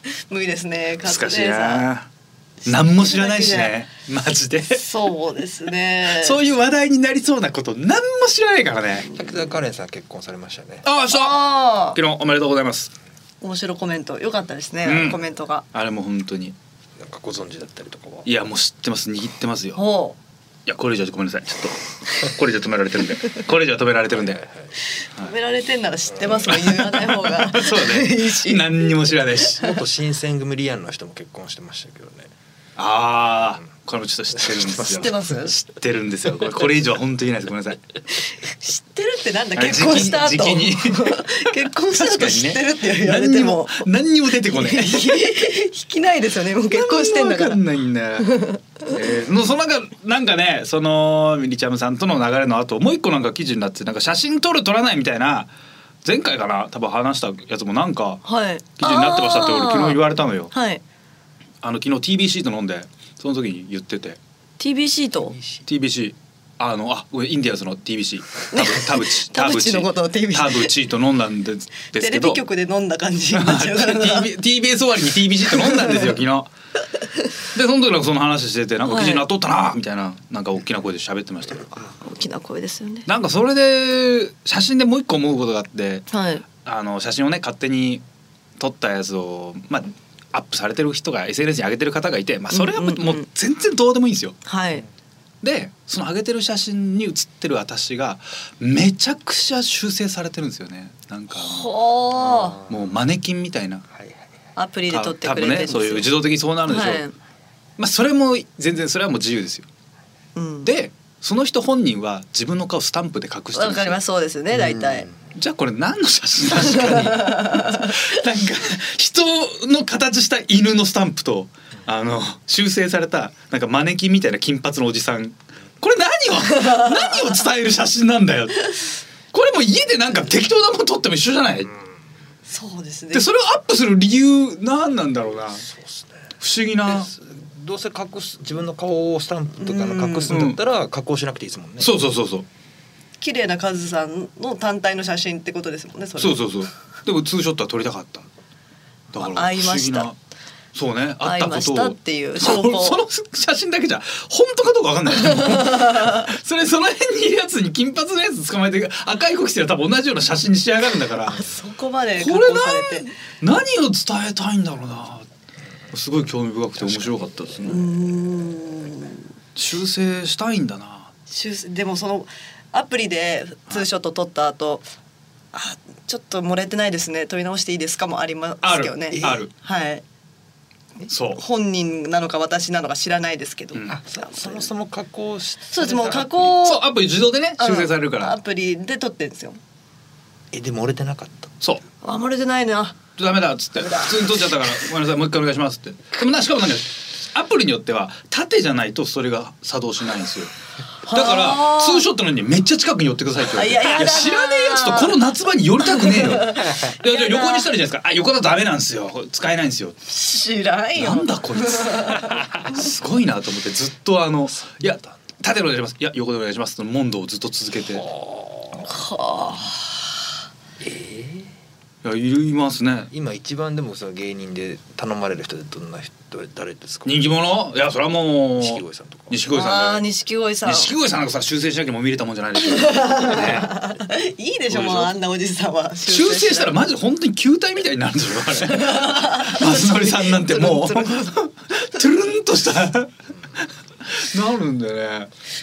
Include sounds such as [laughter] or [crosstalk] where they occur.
無理ですねカズレ難しいーザな何も知らないしねマジでーそうですねそういう話題になりそうなこと何も知らないからね滝沢カレンさん結婚されましたねああそうああ昨日おめでとうございます面白いコメント良かったですね、うんコメントがあれも本当になんかご存知だったりとかはいやもう知ってます握ってますよほいやこれ以上ごめんなさいちょっとこれ以上止められてるんでこれ以上止められてるんでう止められてんなら知ってますも言わない方が [laughs] そうねいいし [laughs] 何にも知らないし元新選組リアンの人も結婚してましたけどねああ、これもちょっと知ってるんですよ。知ってます知ってるんですよ。これこれ以上は本当に言えないです。ごめんなさい。知ってるってなんだあれ結婚した後時期に [laughs] 結婚した後知ってるって言われ何てにもも何 [laughs] にも出てこない。引きないですよねもう結婚してんだから何にもわかんないんだよ。えーでのそのなんかなんかねそのミリチャムさんとの流れの後もう一個なんか記事になってなんか写真撮る撮らないみたいな前回かな多分話したやつもなんかはい。記事になってましたって俺昨日言われれたのよはい。あの昨日 TBC と飲んでその時に言ってて TBC と TBC あのあごめんインディアンスの TBC 田淵 [laughs] 田淵のことを TBC 田淵と飲んだんですですテけレどビ [laughs] 局で飲んだ感じになっちゃうからな。 TB TBS 終わりに TBC って飲んだんですよ昨 [laughs] 日でその時なんかその話しててなんか記事になっとったなみたいななんか大きな声で喋ってましたけど大きな声ですよね。なんかそれで写真でもう一個思うことがあってはい。あの写真をね勝手に撮ったやつをまあアップされてる人が SNS に上げてる方がいて、まあ、それはもうんうんううん全然どうでもいいんですよ。はい。でその上げてる写真に写ってる私がめちゃくちゃ修正されてるんですよねなんかほー。もうマネキンみたいなはいはいアプリで撮ってたく多れてる分んねですよそういう自動的にそうなるんでしょう、まあそれも全然それはもう自由ですよはい。でその人本人は自分の顔スタンプで隠してうるんでん。わすよかります。そうですね。大体。じゃあこれ何の写真確か [laughs] になんか人の形した犬のスタンプとあの修正されたなんかマネキンみたいな金髪のおじさんこれ何 [laughs] を何を伝える写真なんだよこれもう家でなんか適当なもの撮っても一緒じゃないそうですねで。それをアップする理由何なんだろうなそうですね不思議などうせ隠す自分の顔をスタンプとかの隠すんだったら加工しなくていいですもんねそうそうそうそう綺麗なカズさんの単体の写真ってことですもんね。それそうそうそうでもツーショットは撮りたかっただからあ会いました不思議なそうね会会っいたまこしたとっをていう証そ拠。 [laughs] その写真だけじゃ本当かどうかわかんない [laughs] それその辺にいるやつに金髪のやつ捕まえて赤い服着てる多分同じような写真に仕上がるんだ [laughs] からあそこまで加こ工れされて。何何を伝えたいんだろうなすごい興味深くて面白かったですうーねん。修正したいんだな修正でもそのアプリでツーショット撮った後。あちょっと漏れてないですね撮り直していいですかもありますけどねあるあるはいそう本人なのか私なのか知らないですけど、うんあそそもそも加工しそうですもう加工そうアプリ自動でねあの修正されるかアらプリで撮ってるんですよえでも折れてなかったそうあ漏れてないなダメだっつって普通に撮っちゃったからごめんなさいもう一回お願いしますってでもなしかもなんかアプリによっては縦じゃないとそれが作動しないんですよだからはあツーショットなのにめっちゃ近くに寄ってくださいって言われてあいややだいや知らねえやつとこの夏場に寄りたくねえよいやじゃあ横にしたらいいじゃないですかあ横だとダメなんですよこれ使えないんですよ知らんよなんだこいつすごいなと思ってずっとあのいや縦でお願いしますいや横でお願いしますの問答をずっと続けていやいますね今一番でもその芸人で頼まれる人でどんな人誰ですか人気者いやそれはもう錦鯉さんとか錦鯉さんだよあー錦鯉さん錦鯉さんなんかさ修正しなきゃもう見れたもんじゃないでしょ、ね、 [laughs] いいでしょもうあんなおじさんは修正したらマジで本当に球体みたいになるんでしょあれ松森さんなんてもうトつるんゥルンとしたなるんでね